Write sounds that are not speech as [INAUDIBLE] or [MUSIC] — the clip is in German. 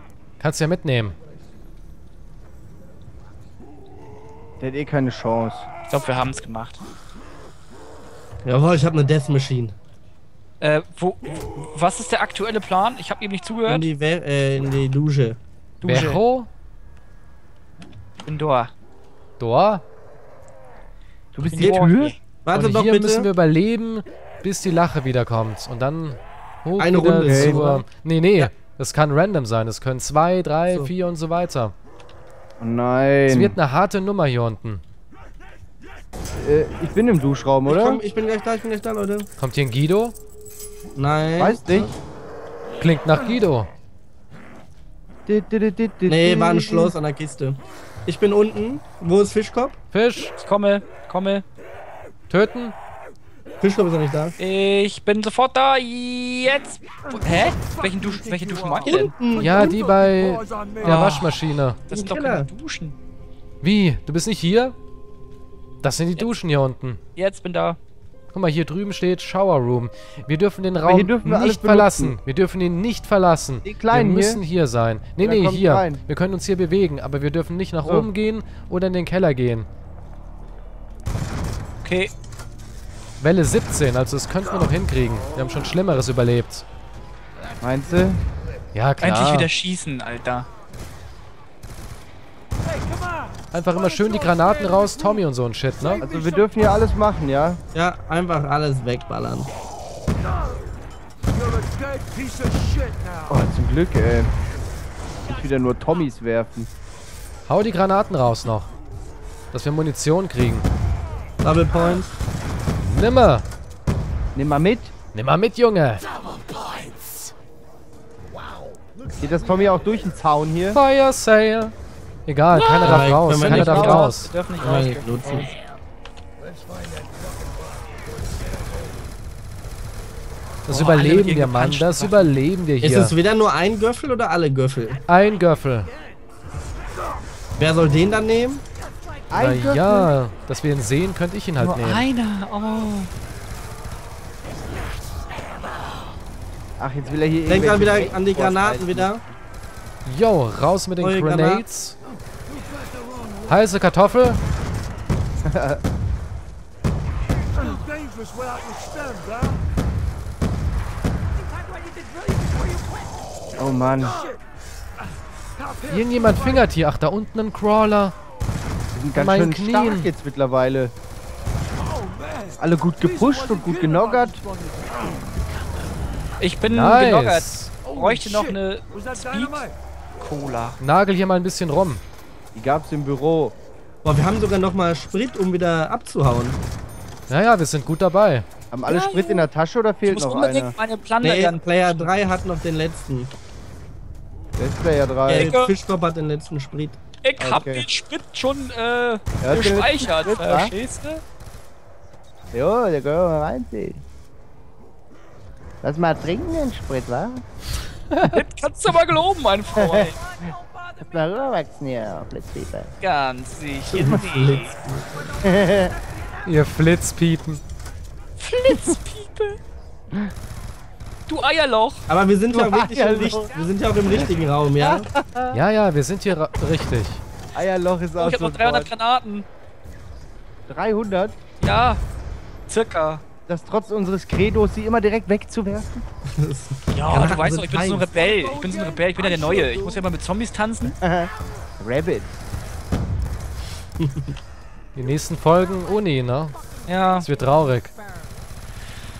Kannst ja mitnehmen. Der hat eh keine Chance. Ich glaube, wir haben es gemacht. Jawohl, ich habe eine Death Machine. Äh, wo, was ist der aktuelle Plan? Ich habe ihm nicht In zugehört. die, We äh, in die Dusche. Dusche. Becho? Bin da. Dor? Du bist Bin die. Tür? Warte Und doch hier bitte. müssen wir überleben, bis die Lache wiederkommt. Und dann hoch Eine wieder Runde, zur... Nee, nee. Das kann random sein. Es können zwei, drei, So. vier und so weiter. Oh nein. Es wird eine harte Nummer hier unten. Äh, ich bin im Duschraum, ich, oder? komm, ich bin gleich da, ich bin gleich da, Leute. Kommt hier ein Guido? Nein. Weiß nicht. Klingt nach Guido. Nee, war ein Schloss an der Kiste. Ich bin unten. Wo ist Fischkopf? Fisch, Ich komme, komme. töten. Fischkopf ist noch nicht da. Ich bin sofort da. Jetzt. Hä? Welchen Dusch, welche Duschen meint ihr denn? Ja, die bei der Ah. Waschmaschine. Das sind Im doch keine Duschen. Wie? Du bist nicht hier? Das sind die Duschen hier unten. Jetzt bin da. Guck mal, hier drüben steht Shower Room. Wir dürfen den Raum hier dürfen nicht verlassen. Wir dürfen ihn nicht verlassen. Die Kleinen wir hier? müssen hier, sein. Nee, nee, hier. rein. Wir können uns hier bewegen, aber wir dürfen nicht nach So. oben gehen oder in den Keller gehen. Okay. Welle 17, also das könnten wir noch hinkriegen. Wir haben schon Schlimmeres überlebt. Meinst du? Ja, Endlich klar. wieder schießen, Alter. Einfach immer schön die Granaten raus, Tommy und so ein Shit, ne? Also wir dürfen hier alles machen, ja? Ja, einfach alles wegballern. Oh, zum Glück, ey. Nicht wieder nur Tommys werfen. Hau die Granaten raus noch. Dass wir Munition kriegen. Double Points. Nimmer! Nimm mal mit. Nimm mal mit, Junge! Geht das Tommy auch durch den Zaun hier? Fire Sale! Egal, keiner darf Nein, raus, keiner nicht darf raus. raus. Wir dürfen nicht raus. nutzen. Das mit überleben wir, Mann. Das überleben wir Ist hier. es wieder nur ein Göffel oder alle Göffel? Ein Göffel. Wer soll den dann nehmen? Na Ein Göffel? ja, dass wir ihn sehen, könnte ich ihn halt Nur nehmen. einer. Oh. Ach, jetzt will er hier Denk dann irgendwelche wieder an die Granaten wieder. Yo, raus mit den Neue Grenades. Heiße Kartoffel. Oh Mann. Irgendjemand fingert hier. Ach, da unten ein Crawler. Wir sind ganz meinen schön Knien. stark jetzt mittlerweile. Alle gut gepusht und gut genoggert. Ich bin geloggert. Nice. Bräuchte noch eine Speed Cola. Nagel hier mal ein bisschen rum. Die gab's im Büro. Boah, wir haben sogar noch mal Sprit, um wieder abzuhauen. Naja, wir sind gut dabei. Haben alle Ja, Sprit ja. in der Tasche oder Ich fehlt muss noch einer? meine Nee. Player 3 hat noch den letzten. Wer ist Player 3? Der Ecke. Fischkopf hat den letzten Sprit. Ich hab Okay. den Sprit schon äh, Ja, gespeichert, wa? verstehst du? Jo, der können wir mal reinziehen. Lass mal trinken den Sprit, wa? [LAUGHS] Das kannst du mal geloben, mein Freund. [LAUGHS] Rüberwachsen hier, Blitzpieper. Ganz sicher nicht. Ihr Flitzpiepen. Flitzpiepe. Du Eierloch. Aber wir sind ja Du wirklich im, wir sind ja auch im richtigen Raum, ja? [LAUGHS] Ja, ja, wir sind hier ra- richtig. Eierloch ist Oh, auch ich hab so noch 300 toll. Granaten. 300? Ja, circa. Das trotz unseres Credos, sie immer direkt wegzuwerfen? [LAUGHS] Ja, Granaten du weißt doch, ich bin so ein. Rebell. Ich bin so ein Rebell, ich bin ja der Neue. Ich muss ja mal mit Zombies tanzen. Rabbit. Die nächsten Folgen, oh nee, ne? Ja. Es wird traurig.